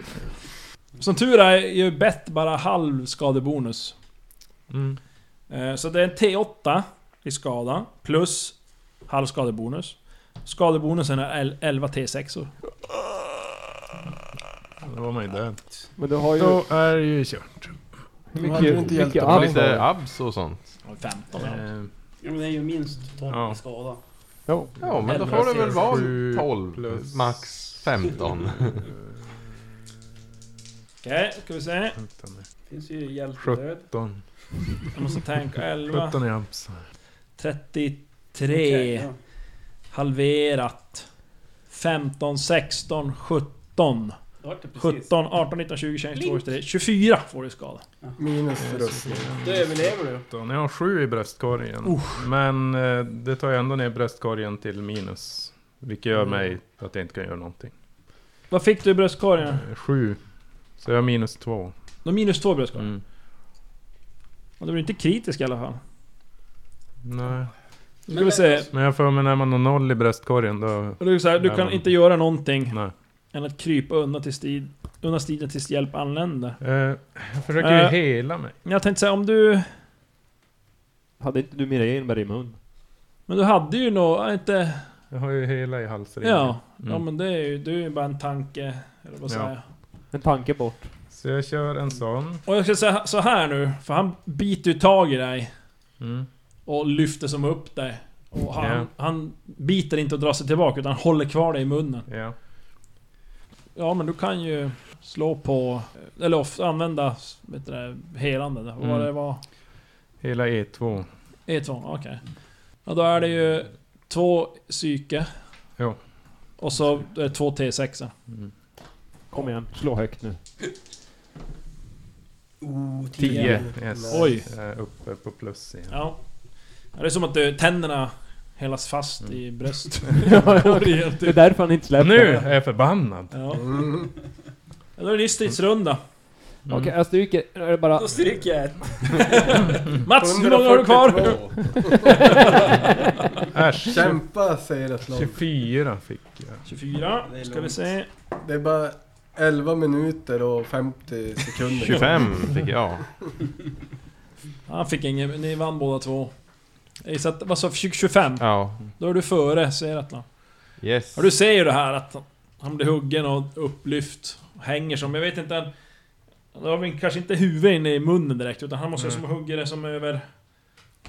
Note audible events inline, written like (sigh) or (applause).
Som tur är, är ju bett bara halv skadebonus. Mm. Eh, Så det är en T8 i skada, plus halv skadebonus. Skadebonusen är el- 11 T6or. Då var man ju död. Men du har ju Då är det ju kört. hade du mycket, inte hjälpt mycket dem Och Ja, abs. alls. det lite var abs och sånt. 15 ja. Eh, Ja, men det är ju minst 12 Ja. i skada. Ja. Ja men då får det väl vara 12 plus max 15. Okej, ska vi se. Finns ju hjältedöd. 17. Jag måste tänka 11. 17 i abs. 33. Okej, ja. Halverat. 15, 16, 17. Då vart det precis. 17, 18, 19, 20, 21, 22, 23. 24 får du i skada. Minus rustning. Då överlever du. Då, Jag har 7 i bröstkorgen. Men eh, det tar ju ändå ner bröstkorgen till minus. Vilket Mm. gör mig att jag inte kan göra någonting. Vad fick du i bröstkorgen? Mm. 7. Så jag har minus 2. Du har minus två i bröstkorgen. Och Du blir inte kritisk i alla fall. Nej. Då ska vi se. Men alltså- jag får mig när man har 0 i bröstkorgen då... Och det är så här, du kan inte göra någonting Nej. än att krypa undan till strid, undan striden tills hjälp anländer. Eh, jag försöker ju Eh. hela mig. Men jag tänkte säga om du... Hade inte du Mira Enberg i mun? Men du hade ju nog... Inte... Jag har ju hela i halsringen. Ja. Ja Mm. men det är ju... Du är ju bara en tanke. Eller vad säger Ja. jag? En tanke bort. Så jag kör en sån. Och jag ska säga så här nu, för han biter ju tag i dig Mm. och lyfter som upp dig. Och han, Ja. han biter inte och drar sig tillbaka utan håller kvar dig i munnen. Ja. Ja men du kan ju slå på... Eller ofta använda vet du, det, helande där. Vad var Mm. det var? E Hela E E2. E2, okej. Ja då är det ju två psyke. Jo. Och så är det två T6. Kom igen, slå högt nu. Oh, Tio. Yes. Oj. Jag är uppe på plus igen. Ja. Ja, Det är som att eh, tänderna hälas fast i Mm. (laughs) bröstet. det är därför han inte släpper. Nu är jag förbannad. Ja. Ja, Då är det ny stridsrunda. Mm. Okej, jag stryker. Nu är det bara... Då stryker jag ett. (laughs) Mats, hur många har du (laughs) kvar? 142. Äsch. Kämpa säger ett lag. 24 fick jag. 24, ska vi se. Det är bara 11 minuter och 50 sekunder. 25 fick jag. Han fick ingen, ni vann båda två. Jag gissar att- Vad sa 25? Ja. Då är du före Seratlan. Yes. Ja, du ser ju det här att han blir huggen och upplyft. Och hänger som, jag vet inte... han- Han har väl kanske inte huvudet inne i munnen direkt utan han måste ju Mm. som hugga det som över...